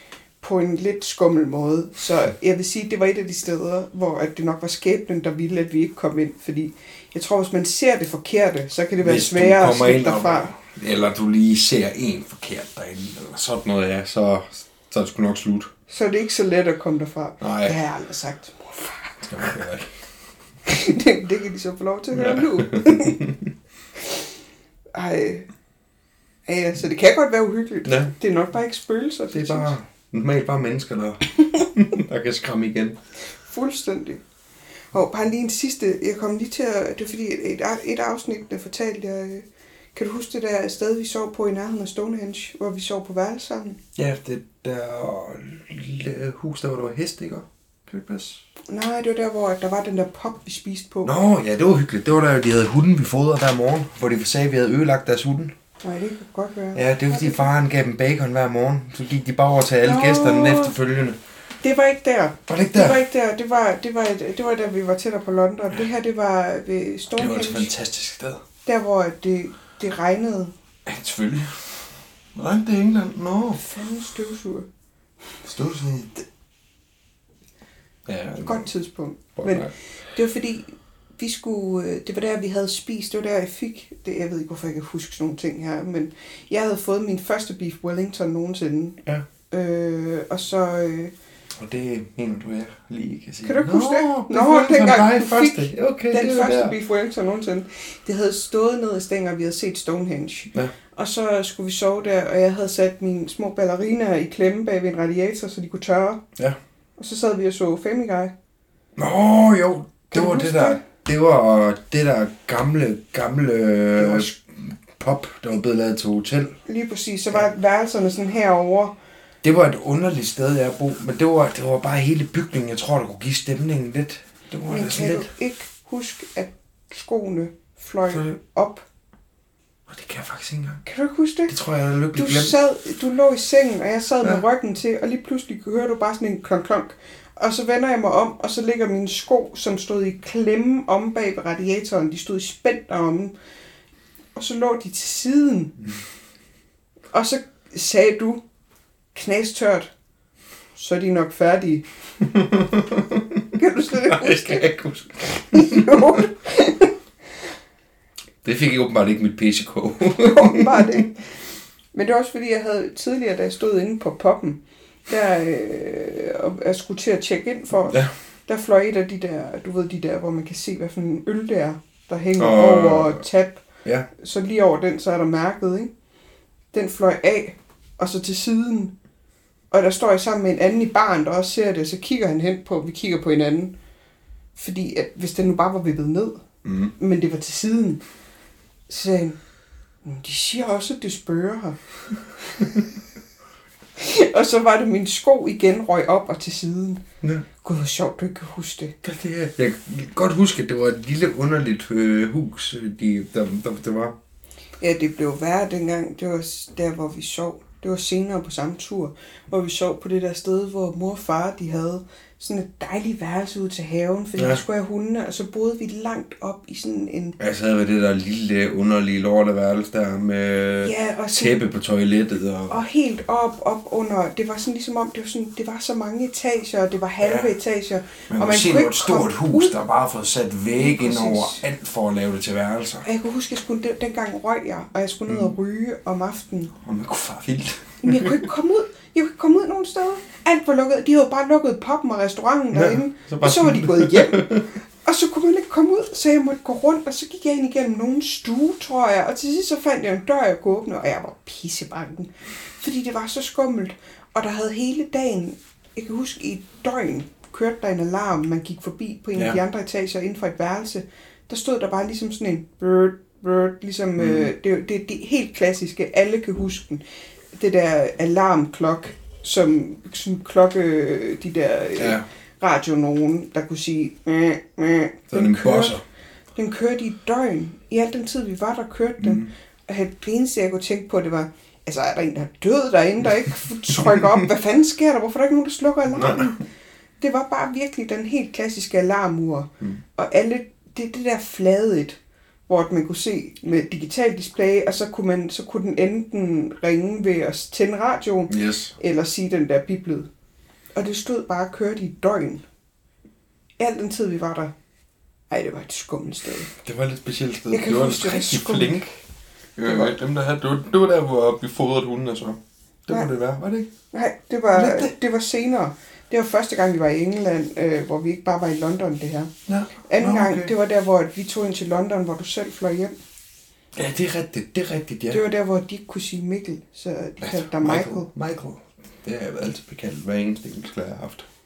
på en lidt skummel måde. Så jeg vil sige, at det var et af de steder, hvor at det nok var skæbnen, der ville, at vi ikke kom ind. Fordi jeg tror, hvis man ser det forkerte, så kan det være Hvis du sværere at kommer slippe ind og- derfra. Eller du lige ser en forkert derinde, eller sådan noget, ja, så, så er det sgu nok slut. Så er det ikke så let at komme derfra. Nej. Det har jeg aldrig sagt. Morfar. Det kan man heller ikke. det, det kan de så få lov til at høre Ja. ja. nu. Ej. Ja, Ja, så det kan godt være uhyggeligt. Ja. Det er nok bare ikke spøgelser. ligesom. Det synes er jeg. bare normalt bare mennesker, der, der kan skræmme igen. Fuldstændig. Og bare lige en sidste, jeg kom lige til at, det var fordi et, et afsnit, der fortalte jeg, øh, kan du huske det der sted, vi sov på i nærheden af Stonehenge, hvor vi sov på værelse sammen? Ja, det der øh, lille hus, der hvor der var hest, ikke? Kan det passe? Nej, det var der, hvor der var den der pop, vi spiste på. Nå, ja, det var hyggeligt. Det var der, de havde hunden, vi fodrede hver morgen, hvor de sagde, at vi havde ødelagt deres hunde. Nej, det kan godt være. Ja, det var fordi faren gav dem bacon hver morgen. Så gik de bare over til alle Nå. gæsterne efterfølgende. Det var ikke der. Var det ikke Det der? var ikke der. Det var, det var, det var da vi var tættere på London. Det her, det var ved Det var et Stonehenge, fantastisk sted. der hvor det, det regnede. Ja, selvfølgelig. Nej, det er England. Nå, Fanden støvsuger. stod du sådan i det? Ja, Godt tidspunkt. Godt Men nok. det var fordi, vi skulle, øh, det var der, vi havde spist. Det var der, jeg fik, det, jeg ved ikke, hvorfor jeg kan huske sådan nogle ting her, men jeg havde fået min første beef wellington nogensinde. Ja. Øh, og så... Øh, Og det mener du, jeg lige kan sige. Kan du ikke huske det? Nå, Nå, det var dengang dengang du dig første. fik Okay, den det var første der. der. Beef Wellington nogensinde. Det havde stået ned i stænger, vi havde set Stonehenge. Ja. Og så skulle vi sove der, og jeg havde sat mine små balleriner i klemme bag ved en radiator, så de kunne tørre. Ja. Og så sad vi og så Family Guy. Nå, jo. Kan Det du var huske det der, det var det der gamle, gamle Det var øh, pop, der var blevet lavet til hotel. Lige præcis, så var værelserne sådan herover. Det var et underligt sted, jeg bo, men det var, det var bare hele bygningen, jeg tror, der kunne give stemningen lidt. Det var Men da kan sådan du lidt. ikke huske, at skoene fløj Fløj. op? Og det kan jeg faktisk ikke engang. Kan du ikke huske Det det? tror jeg, jeg er Du, lykkelig glemt. sad, du lå i sengen, og jeg sad med Ja. ryggen til, og lige pludselig hører du bare sådan en klonk, klonk. Og så vender jeg mig om, og så ligger mine sko, som stod i klemme om bag ved radiatoren. De stod i spændt om. Og så lå de til siden. Mm. Og så sagde du, knastørt, så er de nok færdige. kan du slet ikke Nej, det huske det? kan jeg ikke huske. Jo, Det fik jeg åbenbart ikke mit PCK. åbenbart ikke. Men det er også fordi, jeg havde tidligere, da jeg stod inde på poppen, der øh, og jeg skulle til at tjekke ind for os, Ja. ja. der fløj et af de der, du ved de der, hvor man kan se, hvad for en øl det er, der hænger Åh. oh. over tab. ja. Så lige over den, så er der mærket, ikke? Den fløj af, og så til siden. Og der står jeg sammen med en anden i baren, der også ser det, så kigger han hen på, vi kigger på hinanden. Fordi at, hvis den nu bare var vippet ned, Mm. men det var til siden. Så sagde han, "Men de siger også, at det spørger her. og så var det min sko igen røg op og til siden. Ja. Gud, hvor sjovt, du ikke kan huske det. Det, det, er- jeg kan godt huske, at det var et lille underligt øh, hus, øh, de, der, der, der var. Ja, det blev værre dengang. Det var s- der, hvor vi sov. Det var senere på samme tur, hvor vi sov på det der sted, hvor mor og far de havde sådan et dejligt værelse ud til haven, fordi Ja. ja. der skulle have hundene, og så boede vi langt op i sådan en... Jeg sad ved det der lille, underlige lorteværelse der med ja, Ja, og sådan tæppe på toilettet. Og, Og helt op, op under, det var sådan ligesom om, det var, sådan, det var så mange etager, og det var halve Ja. ja. etager. man og kunne se, det var et stort komme hus, ud. der bare har fået sat væg ind Præcis. over alt for at lave det til værelser. Og jeg kunne huske, at jeg skulle, den- dengang røg jeg, og jeg skulle ned og ryge om aftenen. Og man kunne fare vildt. Men jeg kunne ikke komme ud. Jeg kunne ikke komme ud nogen steder. Alt var lukket. De havde jo bare lukket poppen og restauranten Ja, ja, derinde. så Så bare og så var de sådan- gået hjem. Og så kunne man ikke komme ud, så jeg måtte gå rundt, og så gik jeg ind igennem nogen stue, tror jeg. Og til sidst så fandt jeg en dør, jeg kunne åbne, og jeg var pissebanken. Fordi det var så skummelt. Og der havde hele dagen, jeg kan huske i et døgn, kørte der en alarm, man gik forbi på en ja. Ja. af de andre etager inden for et værelse. Der stod der bare ligesom sådan en bird, bird, ligesom mm. øh, det, det, det er helt klassiske, alle kan huske den. Det der alarmklok, som, som klokke, øh, de der øh, Ja, radio nogen, der kunne sige, mæh, mæh. sådan en bosser. den kørte i et døgn. I al den tid, vi var der, kørte den. Mm. Og jeg- det eneste, jeg kunne tænke på, det var, altså er der en, der er død derinde, der ikke trykker op? Hvad fanden sker der? Hvorfor er der ikke nogen, der slukker alarmen? Det var bare virkelig den helt klassiske alarmur. Mm. Og alle, det, det der flade et, hvor man kunne se med digital display, og så kunne, man, så kunne den enten ringe ved at tænde radioen, Yes. eller sige den der biblid. Og det stod bare og kørte i et døgn. Al den tid, vi var der. Ej, det var et skummelt sted. Det var et lidt specielt sted. Jeg kan det var huske, det var rigtig skummelt. flink. Det var- Øh, dem, der havde, det, var, det var der, hvor vi fodrede hunden og så. Det Nej. må det være, var det ikke? Nej, det var, Lidt det. det var senere. Det var første gang, vi var i England, øh, hvor vi ikke bare var i London, det her. Ja. Anden Nå, gang, okay. det var der, hvor vi tog ind til London, hvor du selv fløj hjem. Ja, det er rigtigt, det er rigtigt, ja. Det var der, hvor de ikke kunne sige Mikkel, så de kaldte dig Michael. Michael. Det har jeg altid bekendt hver eneste engelsk, jeg har haft.